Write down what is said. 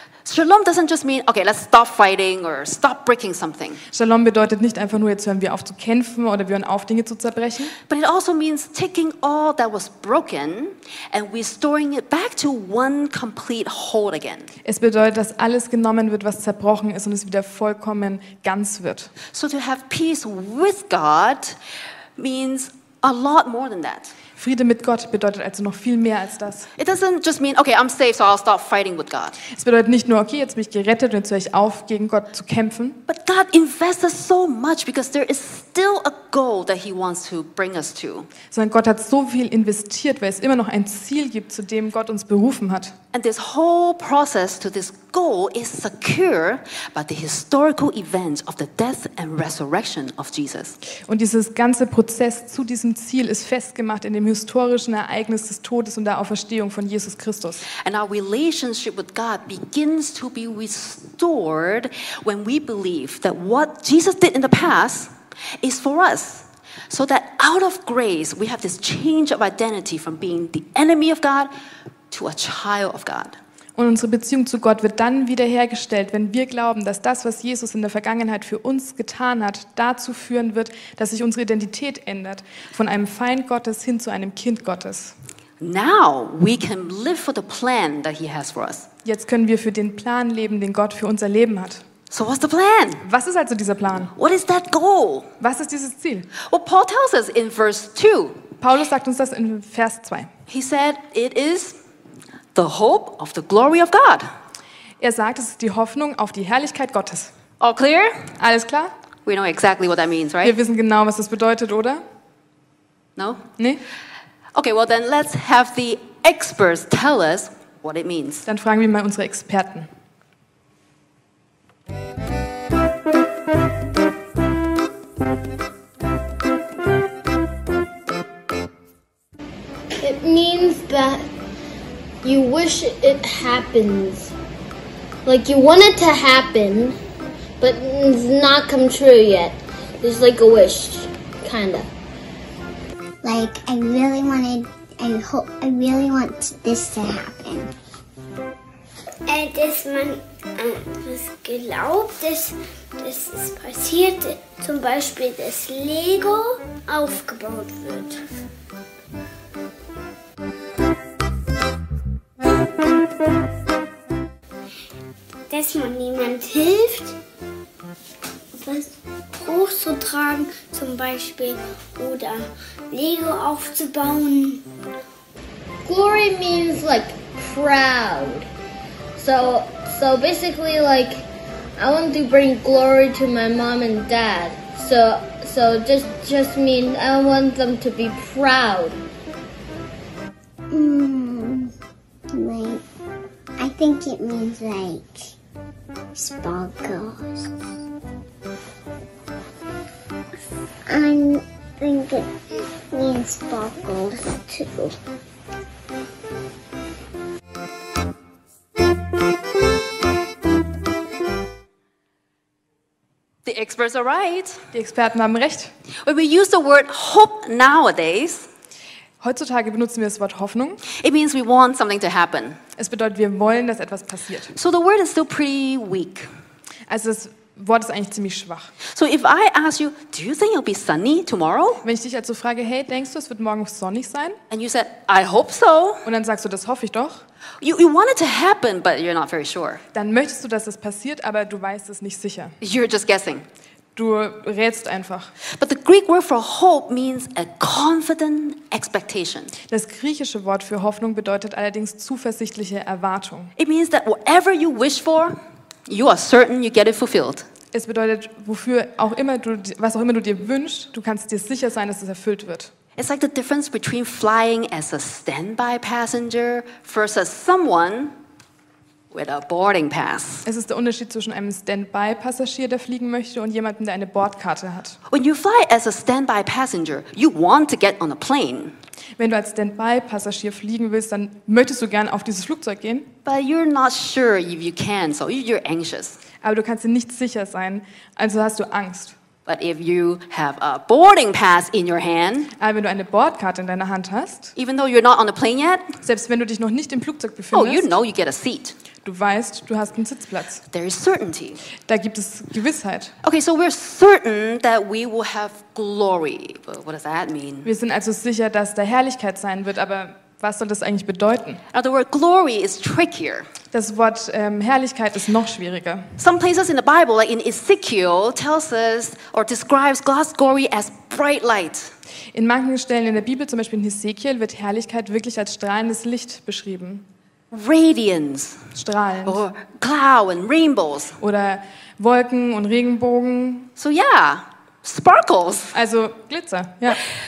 Shalom doesn't just mean, okay, let's stop fighting or stop breaking something, Shalom bedeutet nicht einfach nur, jetzt hören wir auf zu kämpfen oder wir hören auf, Dinge zu zerbrechen, but it also means taking all that was broken and restoring it back to one complete whole again. Es bedeutet, dass alles genommen wird, was zerbrochen ist und es wieder vollkommen ganz wird. So to have peace with God means a lot more than that. Friede mit Gott bedeutet also noch viel mehr als das. It doesn't just mean, okay, I'm safe, so I'll stop fighting with God. Es bedeutet nicht nur, okay, jetzt bin ich gerettet und jetzt höre ich auf, gegen Gott zu kämpfen, But God invests us so much because there is still a goal that He wants to bring us to. sondern Gott hat so viel investiert, weil es immer noch ein Ziel gibt, zu dem Gott uns berufen hat. And this whole process to this goal is secure by the historical event of the death and resurrection of Jesus. Und dieses ganze Prozess zu diesem Ziel ist festgemacht in dem historischen Ereignis des Todes und der Auferstehung von Jesus Christus. And our relationship with God begins to be restored when we believe that what Jesus did in the past is for us. So that out of grace, we have this change of identity from being the enemy of God to a child of God. Und unsere Beziehung zu Gott wird dann wiederhergestellt, wenn wir glauben, dass das, was Jesus in der Vergangenheit für uns getan hat, dazu führen wird, dass sich unsere Identität ändert, von einem Feind Gottes hin zu einem Kind Gottes. Now we can live for the plan that He has for us. Jetzt können wir für den Plan leben, den Gott für unser Leben hat. So, what's the plan? Was ist also dieser Plan? What is that goal? Was ist dieses Ziel? Well, Paul tells us in verse 2. Paulus sagt uns das in Vers 2. He said, It is the hope of the glory of God. Er sagt, es ist die Hoffnung auf die Herrlichkeit Gottes. All clear? Alles klar? We know exactly what that means, Wir right? wissen genau, was das bedeutet, oder? No? Nee? Okay, well, then let's have the experts tell us what it means. Dann fragen wir mal unsere Experten. It means that you wish it happens. Like you want it to happen, but it's not come true yet. It's like a wish, kinda. Like I really wanted I hope I really want this to happen. äh, dass man an was glaubt, dass, dass es passiert, zum Beispiel das Lego aufgebaut wird. Dass man jemand hilft, was hochzutragen, zum Beispiel, oder Lego aufzubauen. Glory means like proud. So so basically like I want to bring glory to my mom and dad. So so just just mean I want them to be proud. Mm, like I think it means like sparkles. I think it means sparkles too. The experts are right. Die Experten haben recht. When we use the word hope nowadays, Heutzutage benutzen wir das Wort Hoffnung. it means we want something to happen. Es bedeutet, wir wollen, dass etwas passiert. So the word is still pretty weak. Also das Wort ist eigentlich ziemlich schwach. So if I ask you, do you think it'll be sunny tomorrow? Wenn ich dich also frage, hey, denkst du, es wird morgen sonnig sein? And you said, I hope so. Und dann sagst du, das hoffe ich doch. You, you want it to happen, but you're not very sure. Dann möchtest du, dass das passiert, aber du weißt es nicht sicher. You're just guessing. Du rätst einfach. But the Greek word for hope means a confident expectation. Das griechische Wort für Hoffnung bedeutet allerdings zuversichtliche Erwartung. It means that whatever you wish for, you are certain you get it fulfilled. Es bedeutet, wofür auch immer du, was auch immer du dir wünschst, du kannst dir sicher sein, dass es erfüllt wird. It's like the difference between flying as a standby passenger versus someone with a boarding pass. Es ist der Unterschied zwischen einem Standby-Passagier, der fliegen möchte, und jemandem, der eine Bordkarte hat. When you fly as a standby passenger, you want to get on a plane, Wenn du als Standby-Passagier fliegen willst, dann möchtest du gern auf dieses Flugzeug gehen, but you're not sure if you can, so you're anxious. aber du kannst dir nicht sicher sein, also hast du Angst. But if you have a boarding pass in your hand, Aber wenn du eine Bordkarte in deiner Hand hast, even though you're not on the plane yet, selbst wenn du dich noch nicht im Flugzeug oh, befindest, you know you get a seat. du weißt, du hast einen Sitzplatz. There is certainty. Da gibt es Gewissheit. Okay, so we're certain that we will have glory. But what does that mean? Wir sind also sicher, dass da Herrlichkeit sein wird, aber was soll das eigentlich bedeuten? Now, the word glory is trickier. Das Wort ähm, Herrlichkeit ist noch schwieriger. Some places in the Bible, like in Ezekiel, tells us or describes God's glory as bright light. In manchen Stellen in der Bibel, zum Beispiel in Hesekiel, wird Herrlichkeit wirklich als strahlendes Licht beschrieben. Radiance, Strahlend. or cloud and rainbows. Oder Wolken und Regenbogen, So, yeah, sparkles. also Glitzer. Ja.